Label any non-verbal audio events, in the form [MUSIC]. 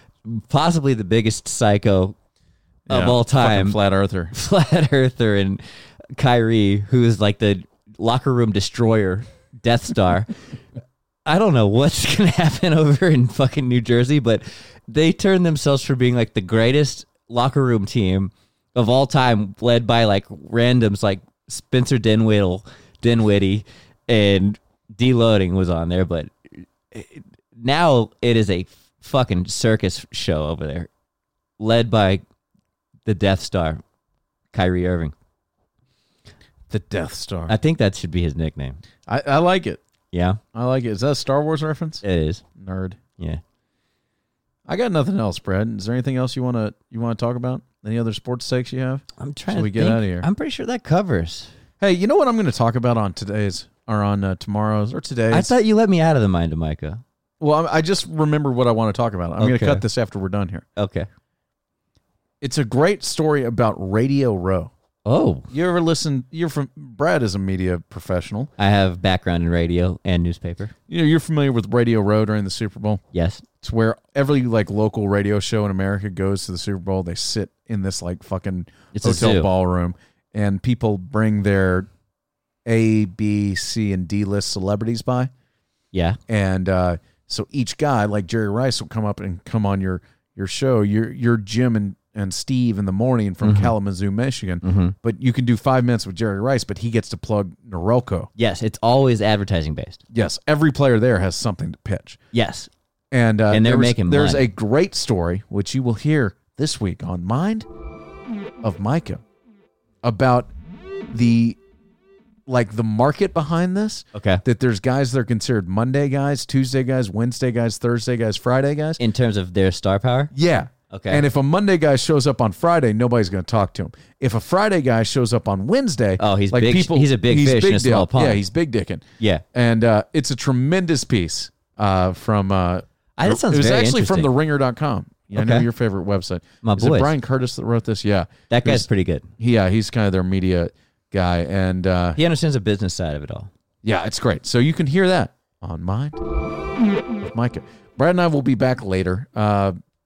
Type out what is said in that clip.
possibly the biggest psycho it. Yeah, of all fucking time, flat earther. [LAUGHS] flat earther, and Kyrie, who is like the locker room destroyer, Death Star. I don't know what's [LAUGHS] gonna happen over in fucking New Jersey, but they turned themselves for being like the greatest locker room team of all time, led by like randoms like Spencer Dinwiddle, Dinwiddie, and Deloading was on there, but eh, now it is a fucking circus show over there, led by the Death Star, Kyrie Irving. The Death Star. I think that should be his nickname. I, I like it. Yeah, I like it. Is that a Star Wars reference? it is. Nerd. Yeah. I got nothing else, Brad. Is there anything else you wanna you wanna talk about? Any other sports takes you have? I'm trying Shall to we get think. outta here? I'm pretty sure that covers. Hey, you know what I'm gonna talk about on today's or on uh, tomorrow's or today's? I thought you let me out of the mind of Micah. well, I I just remember what I want to talk about. I'm Okay. gonna cut this after we're done here. Okay. It's a great story about Radio Row. Oh, You ever listen? You're from Brad is a media professional. I have background in radio and newspaper. You know you're familiar with Radio Row during the Super Bowl. Yes. It's where every like local radio show in America goes to the Super Bowl. They sit in this like fucking It's a zoo. hotel ballroom, and people bring their A, B, C, and D list celebrities by, Yeah. and uh, so each guy like Jerry Rice will come up and come on your your show. Your your Jim and and Steve in the morning from Mm-hmm. Kalamazoo, Michigan. But you can do five minutes with Jerry Rice, but he gets to plug Norelco. Yes, it's always advertising based. Yes, every player there has something to pitch, Yes. and uh, And they're there was- making There's money. a great story which you will hear this week on Mind of Micah about the like the market behind this. Okay. That there's guys that are considered Monday guys, Tuesday guys, Wednesday guys, Thursday guys, Friday guys. In terms of their star power? Yeah. Okay. And if a Monday guy shows up on Friday, nobody's going to talk to him. If a Friday guy shows up on Wednesday, Oh, he's big- he's a big fish in a small dick- pond. Yeah, he's big dicking. Yeah. And uh, it's a tremendous piece uh, from. Uh, Ah, that sounds It was very actually from the interesting. Ringer.com. I know Okay. your favorite website. My Is it boys. Brian Curtis that wrote this? Yeah. That It guy's was- pretty good. Yeah, he's kind of their media guy. And uh, He understands the business side of it all. yeah, it's great. So you can hear that on Mind with Micah. Brad and I will be back later. Uh,